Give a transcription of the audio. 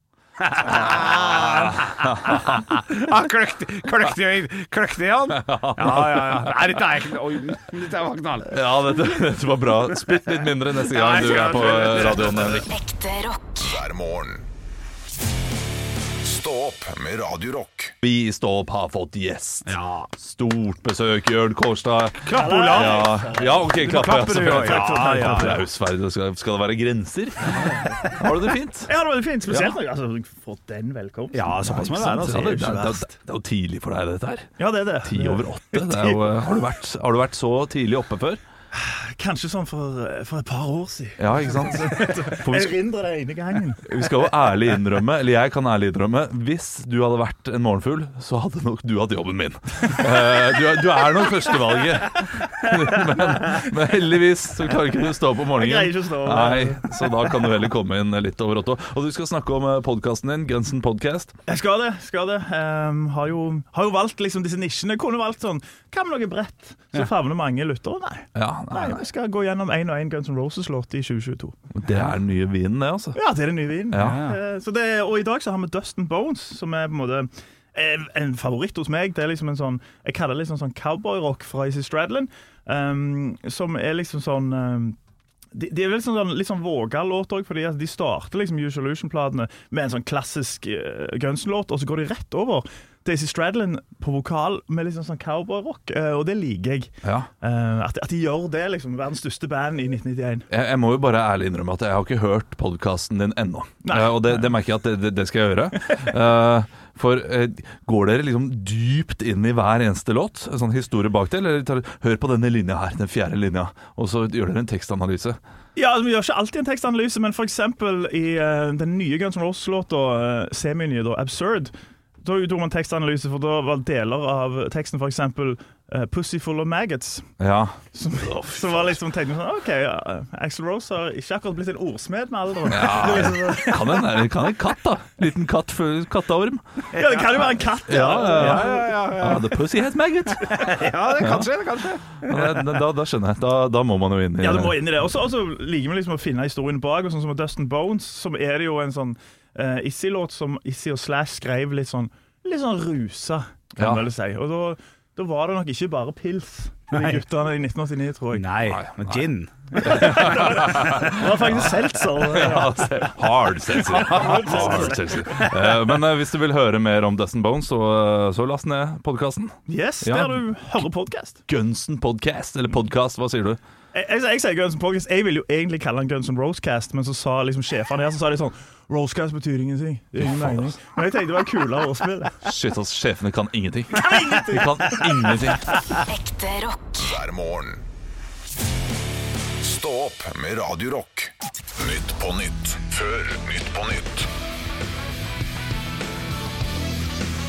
Han kløkte, kløkte, i øyn- kløkte i han. Ja, ja, ja. Nei, dette er ikke Oi, dette var knall. Ja, dette, dette var bra. Spytt litt mindre neste Ja, gang jeg du skal er på gjøre radioen, Henrik. Ekte rock. hver morgen. Stå opp med Radio Rock. Vi i Stå opp har fått gjest. Ja. Stort besøk, Jørn Kårstad. Klapp, Olav. Ja, ja OK, klapp. Ja, klapper du, ja. selvfølgelig. Ja, ja, ja. Applaus, Ferdi. Skal, skal det være grenser? Har du det fint? Ja, det var fint. Spesielt når jeg altså, fått den velkomsten. Ja, såpass må det Sånn, Ja, være. det, det, Altså. det, det er jo tidlig for deg, dette her. Ja, det er det. Ti over åtte. Det er jo, eh, har, du vært, har du vært så tidlig oppe før? Kanskje sånn for, for et par år siden. Ja, ikke sant? For vi, Jeg erindrer det ene gangen. Vi skal jo ærlig innrømme, eller jeg kan ærlig innrømme Hvis du hadde vært en morgenfugl, så hadde nok du hatt jobben min. Eh, du, er- du er nok førstevalget. Men, men heldigvis så klarer ikke du å stå opp om morgenen. Jeg greier ikke å stå opp. Nei, Så da kan du heller komme inn litt over åtte. Og du skal snakke om podkasten din, Grensen podcast. Jeg skal det. skal det. Ehm, har, jo, har jo valgt liksom disse nisjene. Kunne valgt sånn Hva med noe bredt? Så favner mange lyttere. Nei. Ja, Nei, nei, nei. vi skal gå gjennom én og én Guns N' Roses-låt i 2022. Det er den nye vinen, det, altså. Ja, det er den nye vinen. Ja. Eh, Så det, og i dag så har vi Dustin Bones, som er på en måte eh, en favoritt hos meg. Det er liksom en sånn, Jeg kaller det liksom sånn cowboyrock fra Izzy Stradlin, ehm, som er liksom sånn ehm, de, de er vel sånn, litt sånn våga låter òg, fordi at de starter liksom Use Illusion-platene med en sånn klassisk uh, Guns-låt, og så går de rett over til Izzy Stradlin på vokal med liksom sånn cowboyrock, eh, og det liker jeg. Ja. Eh, at, at de gjør det, liksom. Verdens største band i 1991. Jeg, jeg må jo bare ærlig innrømme at jeg har ikke hørt podkasten din ennå. Nei. Eh, og det, det merker jeg at det, det, det skal jeg gjøre. Eh, for eh, går dere liksom dypt inn i hver eneste låt? En sånn historie bak det? Eller tar, hør på denne linja her, den fjerde linja, og så gjør dere en tekstanalyse? Ja, altså, Vi gjør ikke alltid en tekstanalyse, men f.eks. i eh, den nye Guns N' Roses-låta, uh, seminye da, eh, 'Absurd', Da gjorde man tekstanalyse, for da var deler av teksten f.eks. Uh, 'Pussy full of maggots'. Ja. Som, som var liksom tenkte sånn OK, ja, Axel Rose har ikke akkurat blitt en ordsmed med alderen. Ja, kan en, eh, kan en katt, da. Liten katt før katteorm. Ja, det kan jo være en katt! Ja, ja, ja. ja the pussy has maggot. Ja, det kanskje, det kanskje. Ja, det- Da, da skjønner jeg. Da, da må man jo inn i Ja, du må inn i det. Og så og så liker vi liksom å finne historien bak. Og sånn som med Dustin Bones, som er det jo en sånn uh, Issi-låt som Issi og Slash skrev litt sånn Litt sånn rusa, kan Ja. man vel si. Og da, da var det nok ikke bare pils. De guttene i 1989, tror jeg. Nei, men gin. Det var faktisk seltzer. Ja, se- Hard seltzer. Hard seltzer. Eh, Men eh, hvis du vil høre mer om Dustin Bones, så, eh, så last ned podkasten. Yes, Ja. der du hører podkast. Gunsen podcast, eller podcast, hva sier du? Jeg, jeg, jeg sier Guns N' Podcast. Jeg ville jo egentlig kalle den Guns N' Rosecast, men så sa liksom sjefene her så sa de sånn Rosecast betyr ingenting. Det er ingen mening. Men jeg tenkte det var kulere å spille. Shit, ass, sjefene kan ingenting. De kan ingenting. Ekte rock. hver morgen. Stå opp med Radio Rock. Nytt på nytt før Nytt på nytt.